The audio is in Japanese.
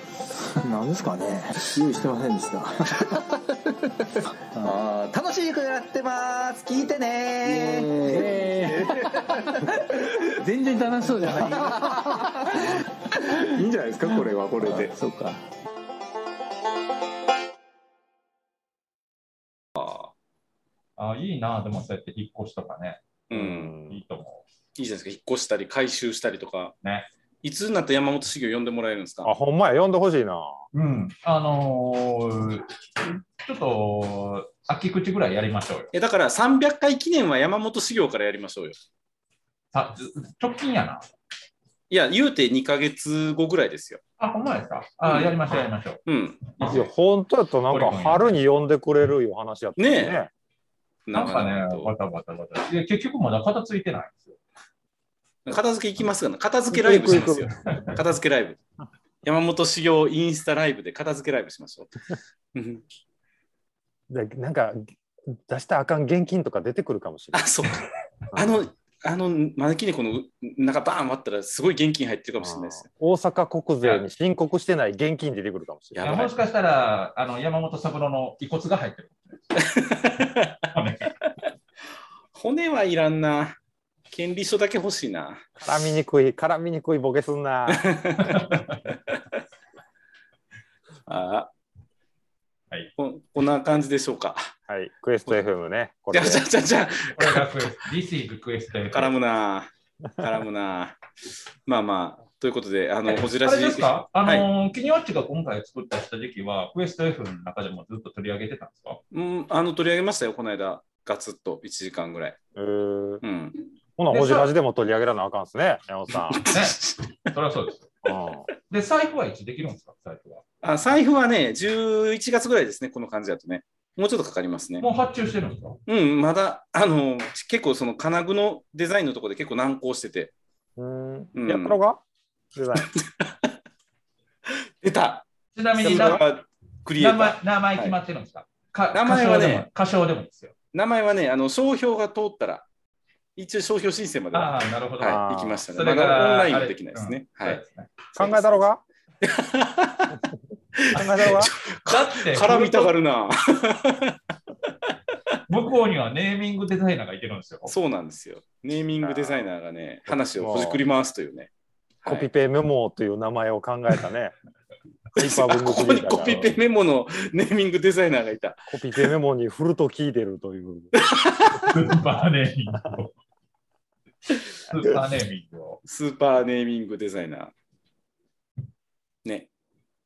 えなんですかね用意してませんでしたあー楽しくやってます。聞いてね全然楽しそうじゃないいいんじゃないですかこれはこれでそうかあいいな、でもそうやって引っ越しとかね。うん。いいと思いいじゃないですか。引っ越したり、回収したりとか。ねいつになったら山本修行呼んでもらえるんですあかほんまや呼んでほしいなう。うん。あのーちょっと、秋口ぐらいやりましょうよ。えだから300回記念は山本修行からやりましょうよ。さ直近やな。いや、言うて2ヶ月後ぐらいですよ。あ、ほんまですか。あ、うんやりましょう、やりましょう。うん。いや本当やとなんか春に呼んでくれるいう話やったもんねえなんかなね、バタバタバタ。いや、結局まだ片付いてないんですよ。片付け行きますがな。片付けライブしますよ。片付けライブ。山本修行インスタライブで片付けライブしましょう。 うんでなんか出したらあかん現金とか出てくるかもしれあ、な いそうか。あの、あの、招き猫のう中バーン割ったらすごい現金入ってるかもしれないですよ。大阪国税に申告してない現金出てくるかもしれないやいやばいもしかしたら、あの山本三郎の遺骨が入ってる。 骨はいらんな。権利書だけ欲しいな。絡みにくい絡みにくいボケすん なああ。はいこ。こんな感じでしょうか。はいクエスト FM ねこじれゃあでじゃあじゃあじゃこれがクエスト。This is クエスト。あ、絡むな。絡むな。まあまあ、ということで、あの、ほじらあじ。れですかあのはいー、キニワッチが今回作った下敷きは、クエスト F の中でもずっと取り上げてたんですかうん、あの取り上げましたよ、この間、ガツッと1時間ぐらい。えーうん、ほなホジラジでも取り上げらなあかんですね山本さね。それはそうです。 ん、で、財布はいつできるんですか財布は。あ財布はね、11月ぐらいですね、この感じだとね。もうちょっとかかりますね。もう発注してるんですかうん、まだ、あの、結構その金具のデザインのところで結構難航してて。うんうんやったろがデザイン出たちなみに北な村クリエ名イタ前ー。名前決まってるんですか、か名前はね歌唱でも歌唱でもですよ。名前はね、あの、商標が通ったら、一応商標申請まではああ、なるほど。はい、行きましたね。そまれだからオンラインはできないですね。あはれい。うんそうですね考えたろ が考えたろがだって、絡みたがるな。向こうにはネーミングデザイナーがいてるんですよ。そうなんですよ。ネーミングデザイナーがね、話をほじくり回すというね。コはピいペメモという名前を考えたねあここにコピペメモのネーミングデザイナーがいた。コピペメモに振ると聞いてるというスーパーネーミングを。スーパーネーミングを。スーパーネーミングデザイナー。ね。